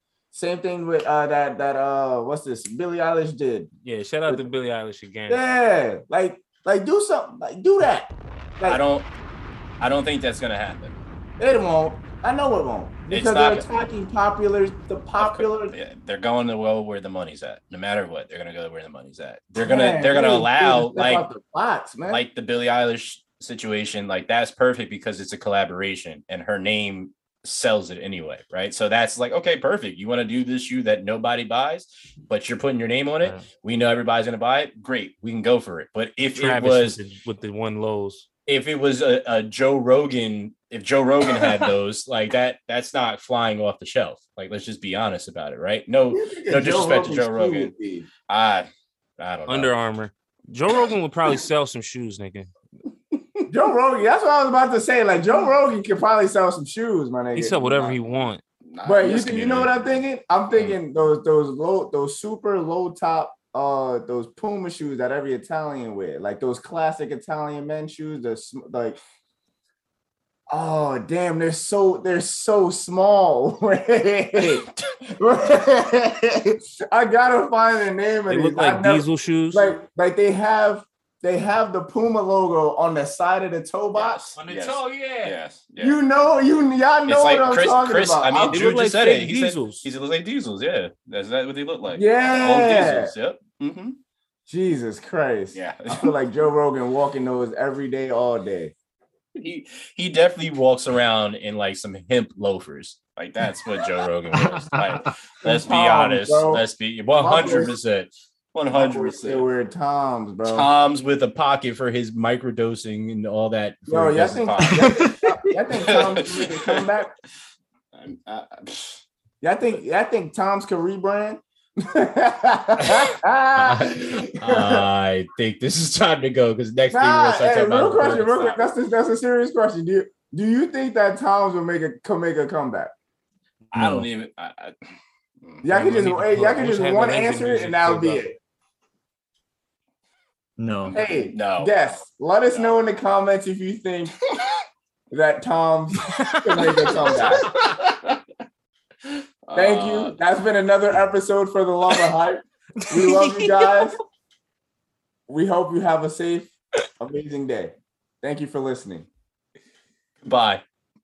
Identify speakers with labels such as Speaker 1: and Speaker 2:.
Speaker 1: Same thing with uh that that uh what's this Billie Eilish did.
Speaker 2: Yeah, shout out to Billie Eilish again.
Speaker 1: Yeah, like like do something like do that. Like
Speaker 3: I don't. I don't think that's gonna happen.
Speaker 1: it won't. I know it won't because
Speaker 3: not-
Speaker 1: they're attacking popular the popular.
Speaker 3: Yeah, they're going to well where the money's at. No matter what, they're gonna go where the money's at. They're gonna
Speaker 1: Man,
Speaker 3: they're gonna
Speaker 1: they- they
Speaker 3: allow
Speaker 1: step
Speaker 3: like
Speaker 1: the box, man.
Speaker 3: like the Billie Eilish situation. Like that's perfect because it's a collaboration and her name sells it anyway, right? So that's like okay, perfect. You want to do this shoe that nobody buys, but you're putting your name on it.
Speaker 2: Yeah.
Speaker 3: We know everybody's gonna buy it. Great, we can go for it. But if
Speaker 2: Travis
Speaker 3: it was
Speaker 2: with, the, with the one lows.
Speaker 3: If it was a, a Joe Rogan, if Joe Rogan had those, like that, that's not flying off the shelf. Like, let's just be honest about it, right? No,
Speaker 1: What do you think
Speaker 3: no
Speaker 1: a
Speaker 3: disrespect to Joe Rogan. I, I don't know.
Speaker 2: Under Armour. Joe Rogan would probably sell some shoes, nigga.
Speaker 1: Joe Rogan. That's what I was about to say. Like Joe Rogan could probably sell some shoes, my nigga.
Speaker 2: He sell whatever he want.
Speaker 3: Nah,
Speaker 1: But you, you know what I'm thinking? I'm hmm. thinking those those low those super low top uh those Puma shoes that every Italian wear, like those classic Italian men shoes. The like, oh damn, they're so they're so small. I gotta find the name of
Speaker 2: They
Speaker 1: these.
Speaker 2: look like diesel shoes.
Speaker 1: like like they have they have the Puma logo on the side of the toe box.
Speaker 3: On the Yes.
Speaker 2: yeah.
Speaker 3: Yes, yeah.
Speaker 1: You know, you y'all know
Speaker 3: like
Speaker 1: what I'm
Speaker 3: Chris.
Speaker 1: talking
Speaker 3: Chris.
Speaker 1: about.
Speaker 3: I mean,
Speaker 1: I'm-
Speaker 2: They
Speaker 3: Drew
Speaker 2: like
Speaker 3: just said
Speaker 2: fake
Speaker 3: it. He said
Speaker 2: diesels.
Speaker 3: he said like diesels. Yeah, that's that what they look like. Old
Speaker 1: yeah.
Speaker 3: diesels. Yep. Mm-hmm.
Speaker 1: Jesus Christ.
Speaker 3: Yeah.
Speaker 1: I feel like Joe Rogan walking those every day, all day.
Speaker 3: he he definitely walks around in like some hemp loafers. Like that's what Joe Rogan wears. Like, let's be honest.
Speaker 1: bro.
Speaker 3: Let's be one hundred percent. One hundred
Speaker 1: They
Speaker 3: percent.
Speaker 1: wear Toms, bro.
Speaker 3: Toms with a pocket for his microdosing and all that.
Speaker 1: Yo,
Speaker 3: for
Speaker 1: y'all think,
Speaker 3: pocket.
Speaker 1: y'all think Toms could come back?
Speaker 3: I'm- I-
Speaker 1: Y'all think y'all think Toms could rebrand?
Speaker 3: I think this is time to go because next thing we're
Speaker 1: Nah,
Speaker 3: gonna start
Speaker 1: hey,
Speaker 3: talking
Speaker 1: real
Speaker 3: about.
Speaker 1: question, real quick. That's a, that's a serious question. Do you do you think that Toms will make a can make a comeback?
Speaker 3: I don't even. I, I.
Speaker 1: Y'all can just
Speaker 2: need to
Speaker 1: hey, y'all can just one answer it and that'll be it.
Speaker 4: No.
Speaker 1: Hey,
Speaker 3: No.
Speaker 1: yes. Let us
Speaker 3: No.
Speaker 1: know in the comments if you think that Toms can make a comeback. Thank
Speaker 3: Uh,
Speaker 1: you. That's been another episode for the Lumber Hype. We love you guys. we hope you have a safe, amazing day. Thank you for listening.
Speaker 3: Bye.